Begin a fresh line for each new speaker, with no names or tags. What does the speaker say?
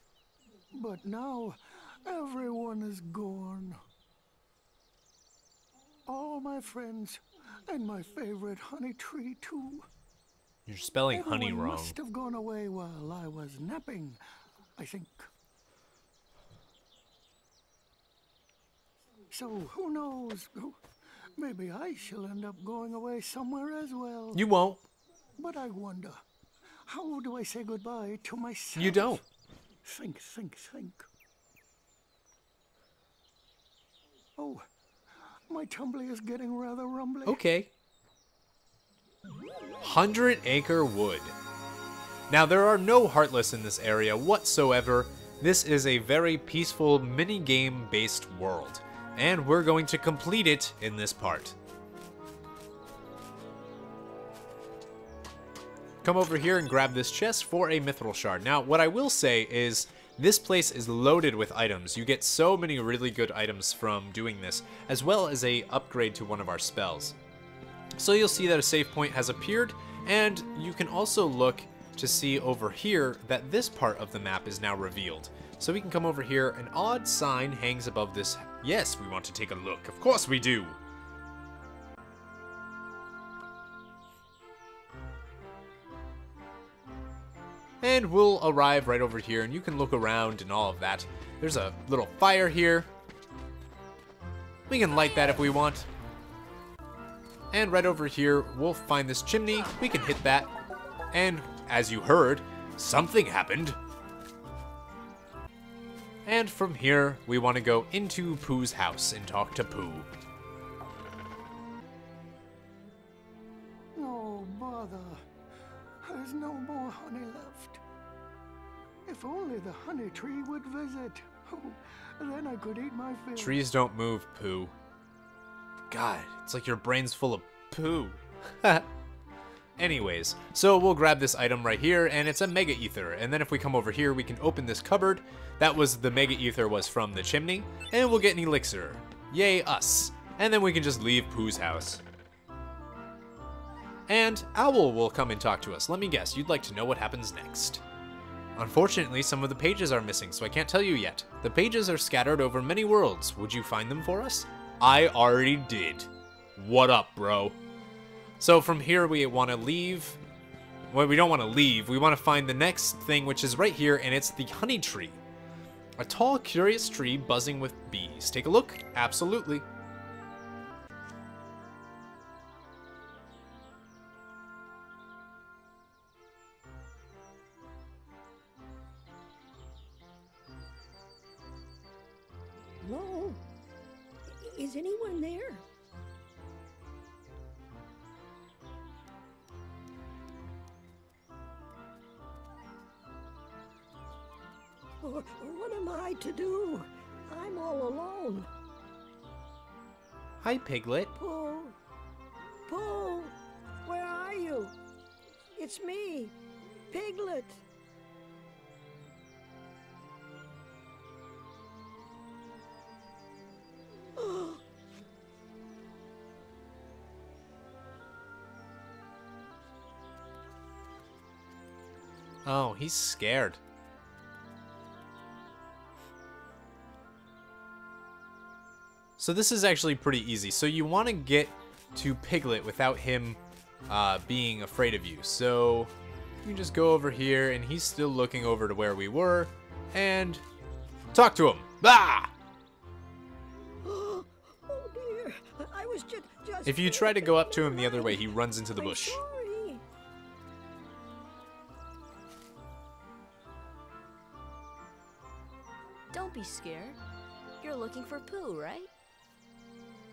But now everyone is gone. All my friends, and my favorite honey tree, too.
You're spelling honey
Everyone
wrong.
must have gone away while I was napping, I think. So who knows? Maybe I shall end up going away somewhere as well.
You won't.
But I wonder, how do I say goodbye to myself?
You don't.
Think, think, think. Oh, my tumbly is getting rather rumbly.
Okay. Hundred Acre Wood. Now, there are no Heartless in this area whatsoever. This is a very peaceful mini-game based world, and we're going to complete it in this part. Come over here and grab this chest for a Mithril Shard. Now, what I will say is, this place is loaded with items. You get so many really good items from doing this, as well as a upgrade to one of our spells. So you'll see that a save point has appeared, and you can also look to see over here that this part of the map is now revealed. So we can come over here, an odd sign hangs above this. Yes, we want to take a look. Of course we do. And we'll arrive right over here, and you can look around and all of that. There's a little fire here. We can light that if we want. And right over here, we'll find this chimney. We can hit that. And as you heard, something happened. And from here, we want to go into Pooh's house and talk to Pooh.
Only the honey tree would visit. Oh, then I could eat my fill.
Trees don't move, Pooh. God, it's like your brain's full of poo. Anyways, so we'll grab this item right here, and it's a Mega Ether. And then if we come over here, we can open this cupboard. That was the Mega Ether was from the chimney, and we'll get an elixir. Yay, us. And then we can just leave Pooh's house. And Owl will come and talk to us. Let me guess, you'd like to know what happens next. Unfortunately, some of the pages are missing, so I can't tell you yet. The pages are scattered over many worlds. Would you find them for us? I already did. What up, bro? So from here, we want to leave. Well, we don't want to leave. We want to find the next thing, which is right here, and it's the honey tree. A tall, curious tree buzzing with bees. Take a look. Absolutely.
Wh- What am I to do? I'm all alone.
Hi, Piglet.
Pooh, Pooh, where are you? It's me, Piglet.
Oh, he's scared. So this is actually pretty easy. So you want to get to Piglet without him uh, being afraid of you. So you can just go over here, and he's still looking over to where we were, and talk to him. Ah!
Oh was just, just
If you try to go up to him the other way, he runs into the
I'm
bush.
sorry.
Don't be scared. You're looking for Pooh, right?